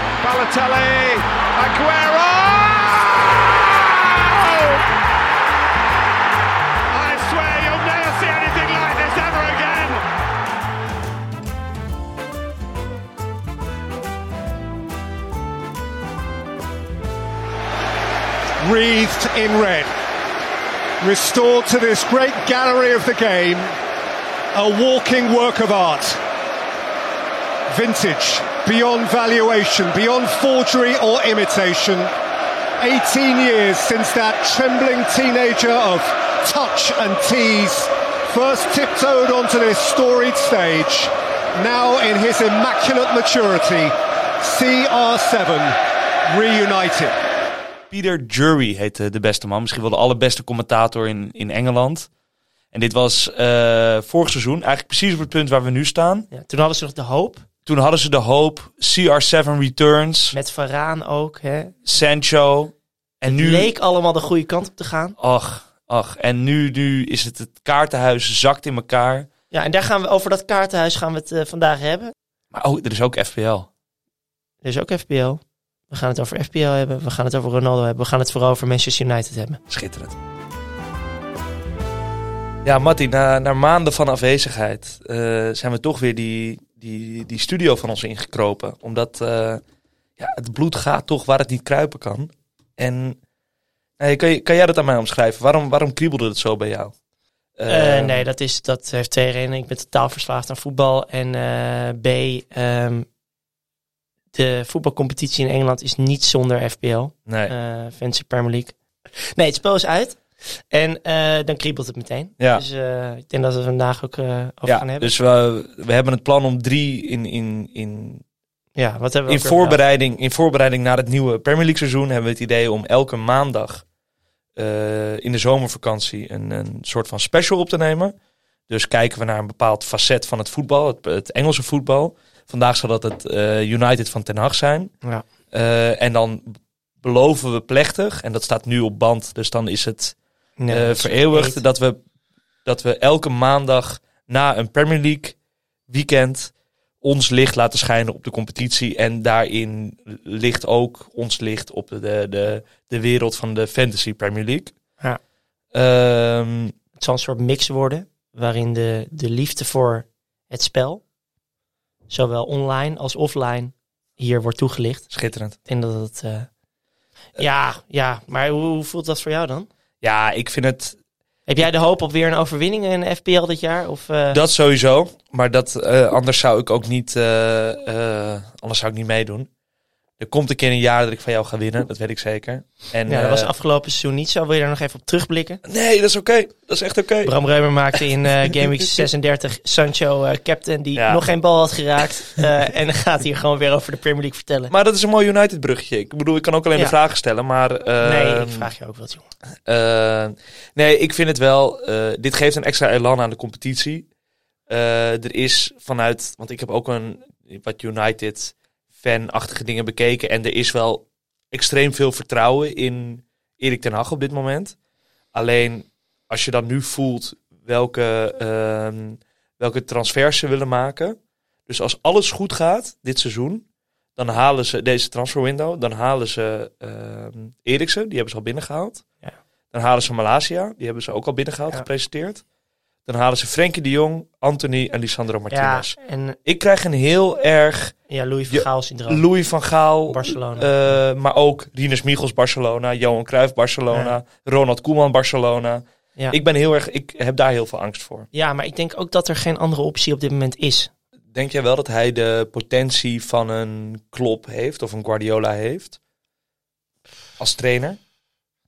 Balotelli, Aguero! I swear you'll never see anything like this ever again. wreathed in red. Restored to this great gallery of the game, a walking work of art. Vintage, beyond valuation, beyond forgery or imitation. 18 years since that trembling teenager of touch and tease first tiptoed onto this storied stage. Now, in his immaculate maturity, CR7 reunited. Peter Jury heette de beste man. Misschien wel de allerbeste commentator in, in Engeland. En dit was eh, vorig seizoen, eigenlijk precies op het punt waar we nu staan. Ja, toen hadden ze nog de hoop. Toen hadden ze de hoop, CR7 Returns, Met Varaan ook. Hè. Sancho. En nu... Leek allemaal de goede kant op te gaan. Ach, ach. En nu, nu is het het kaartenhuis zakt in elkaar. Ja, en daar gaan we, over dat kaartenhuis gaan we het eh, vandaag hebben. Maar oh, er is ook FPL. Er is ook FPL. We gaan het over FPL hebben. We gaan het over Ronaldo hebben. We gaan het vooral over Manchester United hebben. Schitterend. Ja, Matti, na, na maanden van afwezigheid eh, zijn we toch weer die, die, die studio van ons ingekropen. Omdat eh, ja, het bloed gaat toch waar het niet kruipen kan. En eh, kan, je- kan jij dat aan mij omschrijven? Waarom, waarom kriebelde het zo bij jou? Eh, Ehm, nee, dat, is, dat heeft twee redenen. Ik ben totaal verslaafd aan voetbal. En eh, B, ehm, de voetbalcompetitie in Engeland is niet zonder FPL. nee. eh Fancy Premier League. Nee, het spel is uit. En eh, dan kriebelt het meteen. Ja. Dus eh, ik denk dat we het vandaag ook eh, over gaan ja, hebben. dus we, we hebben het plan om drie in, in, in, ja, wat hebben we in, ook weer bedacht? voorbereiding, in voorbereiding naar het nieuwe Premier League seizoen hebben we het idee om elke maandag eh, in de zomervakantie een, een soort van special op te nemen. Dus kijken we naar een bepaald facet van het voetbal, het, het Engelse voetbal. Vandaag zal dat het eh, United van Ten Hag zijn. Ja. Eh, en dan beloven we plechtig, en dat staat nu op band, dus dan is het Nee, eh, dat is vereeuwigd niet. dat we, dat we elke maandag na een Premier League weekend ons licht laten schijnen op de competitie. En daarin ligt ook ons licht op de, de, de, de wereld van de Fantasy Premier League. Ja. Ehm, Het zal een soort mix worden. Waarin de, de liefde voor het spel, zowel online als offline, hier wordt toegelicht. schitterend. Ik denk dat het. eh, ja, ja, maar hoe, hoe voelt dat voor jou dan? Ja, ik vind het Heb jij de hoop op weer een overwinning in FPL dit jaar? Of, eh, dat sowieso. Maar dat, eh, anders zou ik ook niet, eh, eh, anders zou ik niet meedoen. Er komt een keer een jaar dat ik van jou ga winnen, dat weet ik zeker. En, ja, dat was eh, afgelopen seizoen niet zo. Wil je daar nog even op terugblikken? Nee, dat is oké. Dat is echt oké. Bram Reumer maakte in eh Game Week 36 Sancho eh, captain die Ja. nog geen bal had geraakt. eh, en gaat hier gewoon weer over de Premier League vertellen. Maar dat is een mooi United-bruggetje. Ik bedoel, ik kan ook alleen Ja. de vragen stellen, maar... eh, nee, ik vraag je ook wat, jongen. eh, nee, ik vind het wel... eh, dit geeft een extra elan aan de competitie. Eh, er is vanuit... Want ik heb ook een wat United-fan-achtige dingen bekeken. En er is wel extreem veel vertrouwen in Erik ten Hag op dit moment. Alleen, als je dan nu voelt welke, ehm, welke transfers ze willen maken... Dus als alles goed gaat dit seizoen, dan halen ze deze transferwindow, dan halen ze ehm Eriksen, die hebben ze al binnengehaald. Ja. Dan halen ze Malasia, die hebben ze ook al binnengehaald, Ja. gepresenteerd. Dan halen ze Frenkie de Jong, Anthony en Lisandro Ja, Martinez. en Ik krijg een heel erg ja, Louis van Je- Gaal syndroom. Louis van Gaal, Barcelona. eh, maar ook Rinus Michels Barcelona, Johan Cruijff Barcelona, Ja. Ronald Koeman Barcelona. Ja. Ik ben heel erg, ik heb daar heel veel angst voor. ja, maar ik denk ook dat er geen andere optie op dit moment is. Denk jij wel dat hij de potentie van een Klopp heeft of een Guardiola heeft? Als trainer?